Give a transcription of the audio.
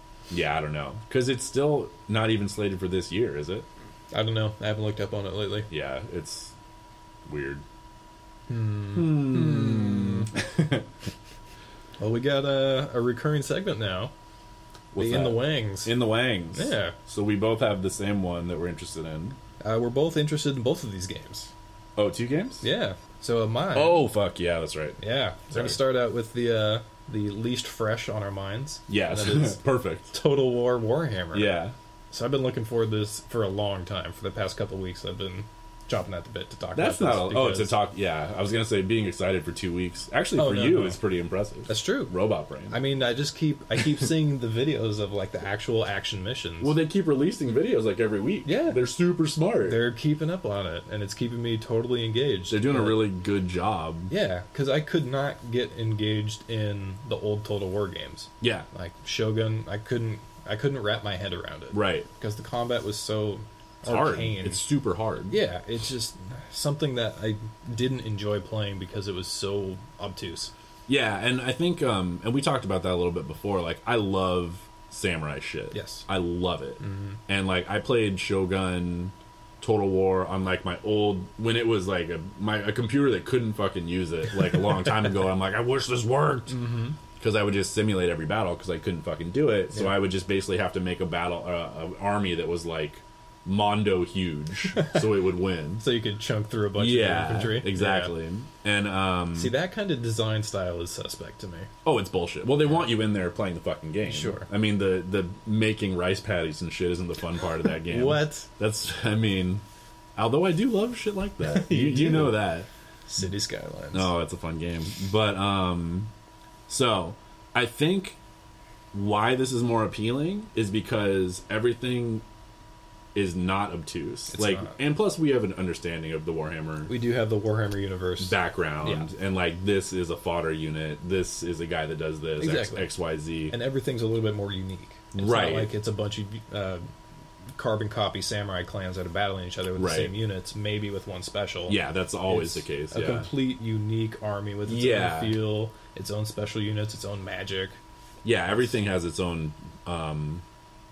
yeah i don't know because it's still not even slated for this year is it I don't know. I haven't looked up on it lately. yeah it's weird Well, we got a, a recurring segment now. What's the In the that? Wangs. in the wangs Yeah. so we both have the same one that we're interested in Uh, we're both interested in both of these games. oh two games Yeah. So uh, mine. oh fuck yeah that's right Yeah. We're Sorry. gonna start out with the uh, the least fresh on our minds. yes That is perfect Total War Warhammer. yeah So I've been looking forward to this for a long time. For the past couple weeks, I've been chopping at the bit to talk that's about not this. a, oh it's a because- talk yeah i was gonna say being excited for two weeks actually Oh, for no, you no. it's pretty impressive That's true. robot brain I mean, I just keep I keep seeing the videos of like the actual action missions. Well, they keep releasing videos like every week. Yeah. they're super smart. They're they're keeping up on it, and it's keeping me totally engaged. they're doing a But- really good job. Yeah, because I could not get engaged in the old Total War games, Yeah, like Shogun. I couldn't. I couldn't wrap my head around it. right. Because the combat was so It's hard. arcane. It's super hard. yeah, it's just something that I didn't enjoy playing because it was so obtuse. yeah. And I think, um, and we talked about that a little bit before. Like, I love samurai shit. Yes. Mm-hmm. I love it. And like, I played Shogun. Total War on like my old when it was like a my a computer that couldn't fucking use it like a long time ago. I'm like I wish this worked because Mm-hmm. I would just simulate every battle because I couldn't fucking do it. So I would just basically have to make a battle uh, an army that was like Mondo huge, so it would win. so you could chunk through a bunch of yeah, infantry. exactly. And um, Yeah. See, that kind of design style is suspect to me. oh, it's bullshit. Well, they want you in there playing the fucking game. Sure. I mean, the the making rice patties and shit isn't the fun part of that game. What? That's. I mean, although I do love shit like that. you, You you do. know that. City Skylines. Oh, it's a fun game. But um so I think why this is more appealing is because everything is not obtuse. It's like not. and plus we have an understanding of the Warhammer We do have the Warhammer universe. background and like this is a fodder unit, this is a guy that does this, Exactly. X, XYZ. and everything's a little bit more unique. It's not Right. like it's a bunch of uh, carbon copy samurai clans that are battling each other with Right. the same units, maybe with one special. yeah, that's always It's the case. A yeah. complete unique army with its Yeah. own feel, its own special units, its own magic. yeah, everything has its own um